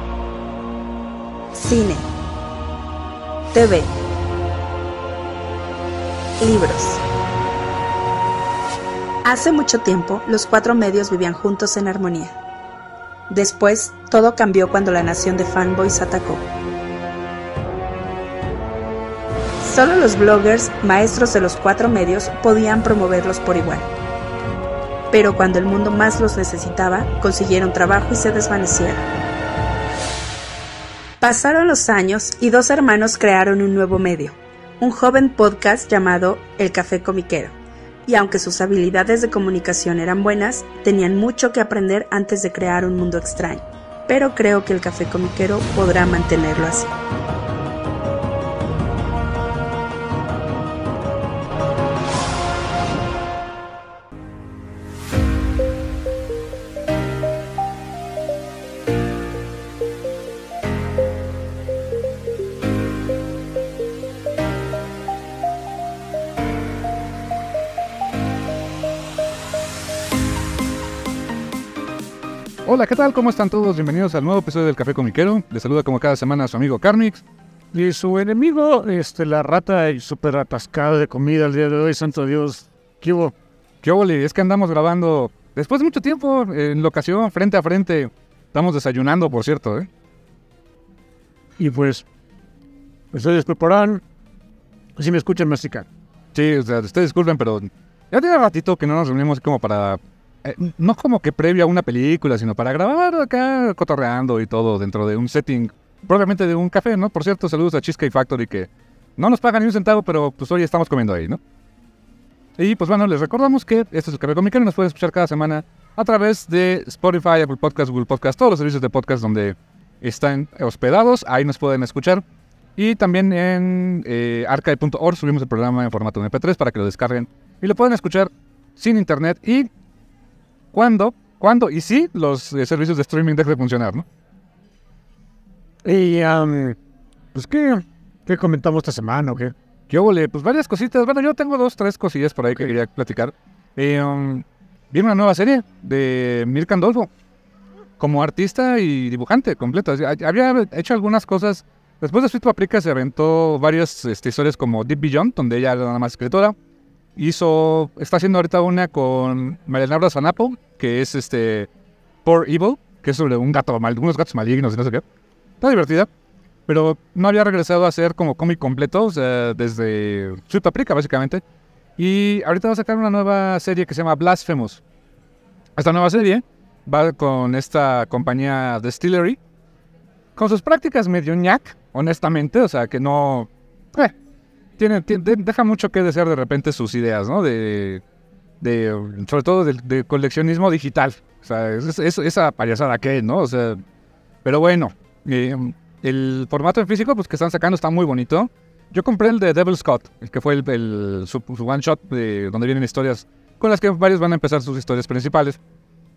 cine, TV, libros. Hace mucho tiempo, los cuatro medios vivían juntos en armonía. Después, todo cambió cuando la nación de fanboys atacó. Solo los bloggers, maestros de los cuatro medios, podían promoverlos por igual. Pero cuando el mundo más los necesitaba, consiguieron trabajo y se desvanecieron. Pasaron los años y dos hermanos crearon un nuevo medio, un joven podcast llamado El Café Comiquero. Y aunque sus habilidades de comunicación eran buenas, tenían mucho que aprender antes de crear un mundo extraño. Pero creo que el Café Comiquero podrá mantenerlo así. Hola, ¿qué tal? ¿Cómo están todos? Bienvenidos al nuevo episodio del Café Comiquero. Les saluda como cada semana a su amigo Carmix. Y su enemigo, este, la rata y súper atascada de comida el día de hoy, santo Dios. ¿Qué hubo? ¿Qué ole? Es que andamos grabando después de mucho tiempo, eh, en locación, frente a frente. Estamos desayunando, por cierto, ¿eh? Y pues, ustedes disculparán si me escuchan masticar. Sí, o sea, ustedes disculpen, pero ya tiene ratito que no nos reunimos como para... eh, no como que previo a una película, sino para grabar acá cotorreando y todo dentro de un setting, probablemente de un café, ¿no? Por cierto, saludos a Cheesecake Factory que no nos pagan ni un centavo, pero pues hoy estamos comiendo ahí, ¿no? Y pues bueno, les recordamos que este es el Café Comiquero, nos pueden escuchar cada semana a través de Spotify, Apple Podcast, Google Podcast, todos los servicios de podcast donde están hospedados, ahí nos pueden escuchar. Y también en eh, archive.org subimos el programa en formato MP3 para que lo descarguen y lo pueden escuchar sin internet y cuando, cuando y si los eh, servicios de streaming dejen de funcionar, ¿no? Y, am, pues, ¿qué, ¿qué comentamos esta semana o qué? ¿Qué ole? Pues varias cositas. Bueno, yo tengo dos, tres cosillas por ahí que Ok. quería platicar. Eh, um, vi una nueva serie de Mir Candolfo como artista y dibujante completa. O sea, Había hecho algunas cosas. Después de Sweet Paprika se aventó varias este, historias como Deep Beyond, donde ella era nada más escritora. Hizo, está haciendo ahorita una con María Laura Sanapo, que es este Poor Evil, que es sobre un gato, mal- unos gatos malignos y no sé qué. Está divertida pero no había regresado a hacer como cómic completo, o sea, desde Sweet Paprika, básicamente. Y ahorita va a sacar una nueva serie que se llama Blasphemous. Esta nueva serie va con esta compañía Distillery, con sus prácticas medio ñac, honestamente, o sea, que no... eh, tiene, ti- de- deja mucho que desear de repente sus ideas, ¿no? De, de- sobre todo del de coleccionismo digital. O sea, es- es- esa payasada que, ¿no? O sea, pero bueno, eh, el formato en físico pues, que están sacando está muy bonito. Yo compré el de Devil Scott, el que fue el, el- su, su one shot de, donde vienen historias con las que varios van a empezar sus historias principales.